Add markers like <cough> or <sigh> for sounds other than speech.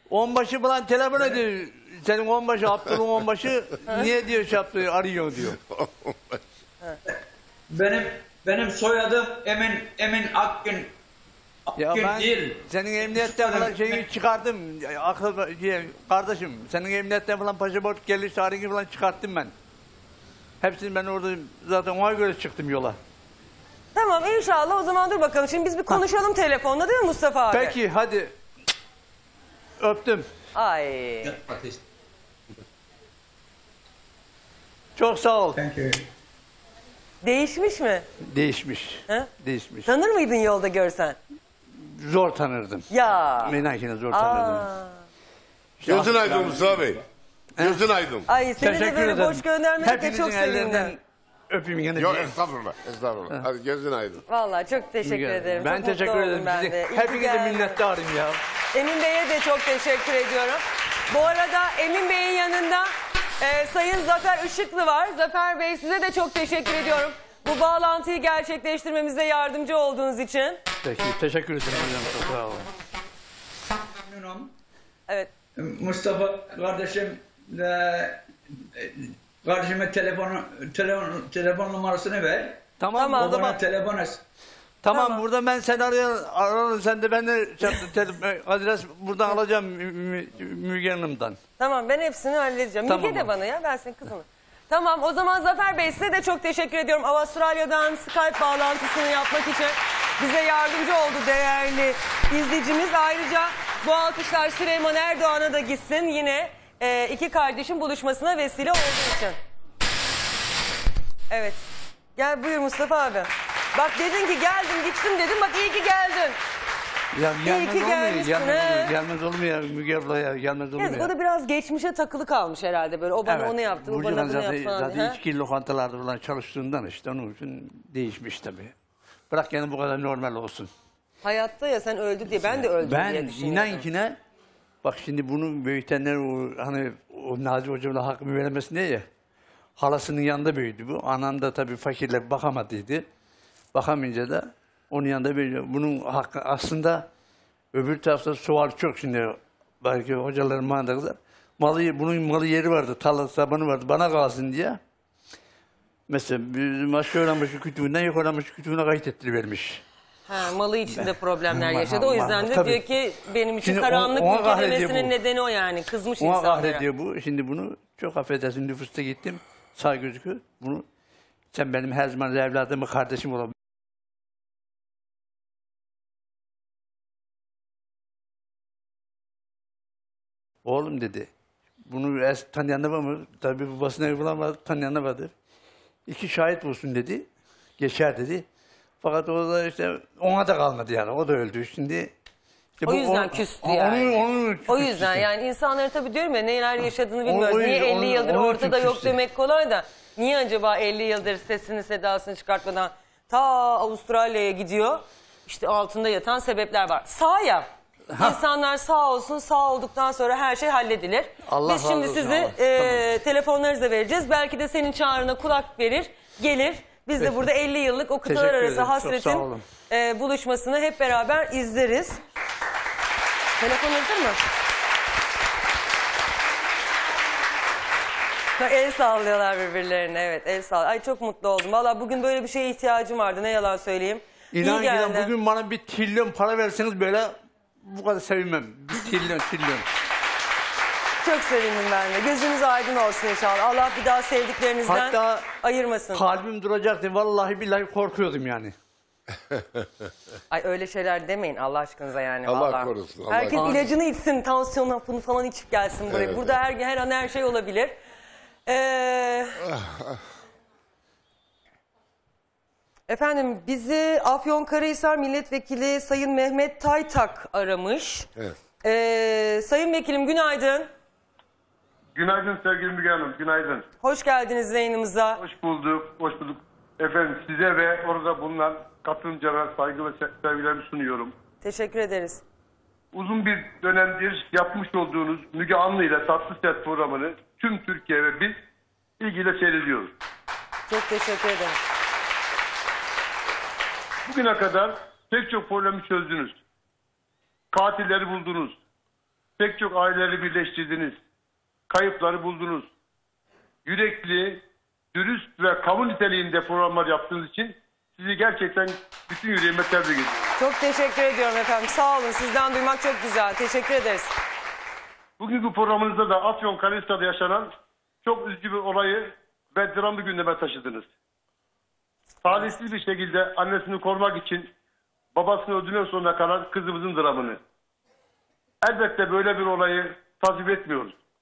Onbaşı falan telefon ediyor. Senin onbaşı, Abdül'ün onbaşı <laughs> niye diyor şey yaptı, arıyor diyor. <laughs> Benim benim soyadım Emin Emin Akgün. Ya Akgün ben değil. senin emniyetten falan şeyi çıkardım. Akıl, şey, kardeşim senin emniyetten falan pasaport geliş tarihini falan çıkarttım ben. Hepsini ben orada zaten ona göre çıktım yola. Tamam inşallah o zaman dur bakalım. Şimdi biz bir konuşalım telefonla değil mi Mustafa abi? Peki hadi. Öptüm. Ay. Çok sağ ol. Değişmiş mi? Değişmiş. He? Değişmiş. Tanır mıydın yolda görsen? Zor tanırdım. Ya. İnan zor Aa. tanırdım. Gözün aydın Mustafa Bey. Gözün aydın. Ay seni de Teşekkür böyle ederim. boş göndermedik de çok sevindim. öpeyim yine. Yok estağfurullah. Estağfurullah. Hadi gözün aydın. Vallahi çok teşekkür ederim. Ben çok teşekkür ederim ben de. İyi ki Hepinize geldin. minnettarım ya. Emin Bey'e de çok teşekkür ediyorum. Bu arada Emin Bey'in yanında e, Sayın Zafer Işıklı var. Zafer Bey size de çok teşekkür ediyorum. Bu bağlantıyı gerçekleştirmemize yardımcı olduğunuz için. Peki teşekkür ederim hocam. Çok sağ olun. Memnunum. Evet. Mustafa kardeşim e, e, kardeşime telefonu telefon telefon numarasını ver. Tamam, O o bana telefon et. Tamam, burada ben seni arayan, ararım sen de ben de şey yaptım, adres buradan alacağım Mü- Mü- Müge Hanım'dan. Tamam ben hepsini halledeceğim. Tamam. Müge de bana ya ben senin kızını. Tamam o zaman Zafer Bey size de çok teşekkür ediyorum. Avustralya'dan Skype bağlantısını yapmak için bize yardımcı oldu değerli izleyicimiz. Ayrıca bu alkışlar Süleyman Erdoğan'a da gitsin yine e, iki kardeşin buluşmasına vesile olduğu için. Evet. Gel buyur Mustafa abi. Bak dedin ki geldim gittim dedim bak iyi ki geldin. Ya İyi gelmez ki ya? gelmişsin, Gelmez he. olur, gelmez olur mu ya Müge abla ya? Olur mu Yazık, ya? o da biraz geçmişe takılı kalmış herhalde böyle. O bana onu yaptı, bu bana ben bunu zaten, yaptı falan. zaten diye, ha? içki lokantalarda falan çalıştığından işte onun için değişmiş tabii. Bırak yani bu kadar normal olsun. Hayatta ya sen öldü diye ben de öldüm diye Ben düşünüyordum. inan ki ne? Bak şimdi bunu büyütenler o hani o Naci hocamla hakkımı veremezsin diye ya. Halasının yanında büyüdü bu. Anam da tabii fakirle bakamadıydı. Bakamayınca da onun yanında büyüdü. Bunun hakkı aslında öbür tarafta sual çok şimdi. Belki hocaların mantıklı. Malı, bunun malı yeri vardı. Tarlası tabanı vardı. Bana kalsın diye. Mesela bizim aşağı öğrenmiş kütüğünden yukarı öğrenmiş kütüğüne kayıt ettirivermiş. Ha, malı içinde problemler yaşadı. O yüzden de tabii. diyor ki benim için Şimdi karanlık ona ülke kahrediyor nedeni o yani. Kızmış Ona insanlara. kahrediyor bu. Şimdi bunu çok affedersin nüfusta gittim. Sağ gözüküyor. Bunu sen benim her zaman evladımı kardeşim olan Oğlum dedi. Bunu tanıyanlar var mı? Tabii babasına bulamadı. Tanıyanlar vardı. İki şahit bulsun dedi. Geçer dedi. Fakat o da işte ona da kalmadı yani. O da öldü. Şimdi işte O bu yüzden on- küstü onun- yani. onun o küstü. yüzden yani insanları tabii diyorum ya neler yaşadığını O- bilmiyoruz. o Niye yüzden 50 onun- yıldır onun ortada yok küstü. demek kolay da. Niye acaba 50 yıldır sesini sedasını çıkartmadan ta Avustralya'ya gidiyor? İşte altında yatan sebepler var. Sağ ya. İnsanlar sağ olsun sağ olduktan sonra her şey halledilir. Allah Biz şimdi olsun, sizi Allah. e, telefonlarınızı vereceğiz. Belki de senin çağrına kulak verir, gelir. Biz de Peki. burada 50 yıllık o kıtalar Teşekkür arası ederim, çok sağ hasretin olun. e, buluşmasını hep beraber izleriz. Telefon hazır mı? Ha, El sallıyorlar birbirlerine evet el sall. Ay çok mutlu oldum. Valla bugün böyle bir şeye ihtiyacım vardı ne yalan söyleyeyim. İnan İyi ki geldi. bugün bana bir trilyon para verseniz böyle bu kadar sevinmem. Bir trilyon trilyon. Çok sevindim ben de. Gözünüz aydın olsun inşallah. Allah bir daha sevdiklerinizden Hatta ayırmasın. kalbim duracaktı. Vallahi billahi korkuyordum yani. <laughs> Ay öyle şeyler demeyin Allah aşkınıza yani. Allah vallahi. korusun, Allah Herkes korusun. ilacını içsin, tansiyon hapını falan içip gelsin buraya. Evet, Burada her, her an her şey olabilir. Ee, <laughs> efendim bizi Afyonkarahisar Milletvekili Sayın Mehmet Taytak aramış. Evet. Ee, Sayın Vekilim günaydın. Günaydın sevgili Müge Hanım, günaydın. Hoş geldiniz yayınımıza. Hoş bulduk, hoş bulduk. Efendim size ve orada bulunan katılımcılara saygı ve se- sevgilerimi sunuyorum. Teşekkür ederiz. Uzun bir dönemdir yapmış olduğunuz Müge Anlı ile Tatlı Set programını tüm Türkiye ve biz ilgiyle seyrediyoruz. Çok teşekkür ederim. Bugüne kadar pek çok problemi çözdünüz. Katilleri buldunuz. Pek çok aileleri birleştirdiniz. Kayıpları buldunuz. Yürekli, dürüst ve kamu niteliğinde programlar yaptığınız için sizi gerçekten bütün yüreğime tebrik ediyorum. Çok teşekkür ediyorum efendim. Sağ olun. Sizden duymak çok güzel. Teşekkür ederiz. Bugünkü programınızda da Afyon Karahisar'da yaşanan çok üzücü bir olayı ve dramı gündeme taşıdınız. Talihsiz bir şekilde annesini korumak için babasını öldürmek zorunda kalan kızımızın dramını. Elbette böyle bir olayı tasvip etmiyoruz.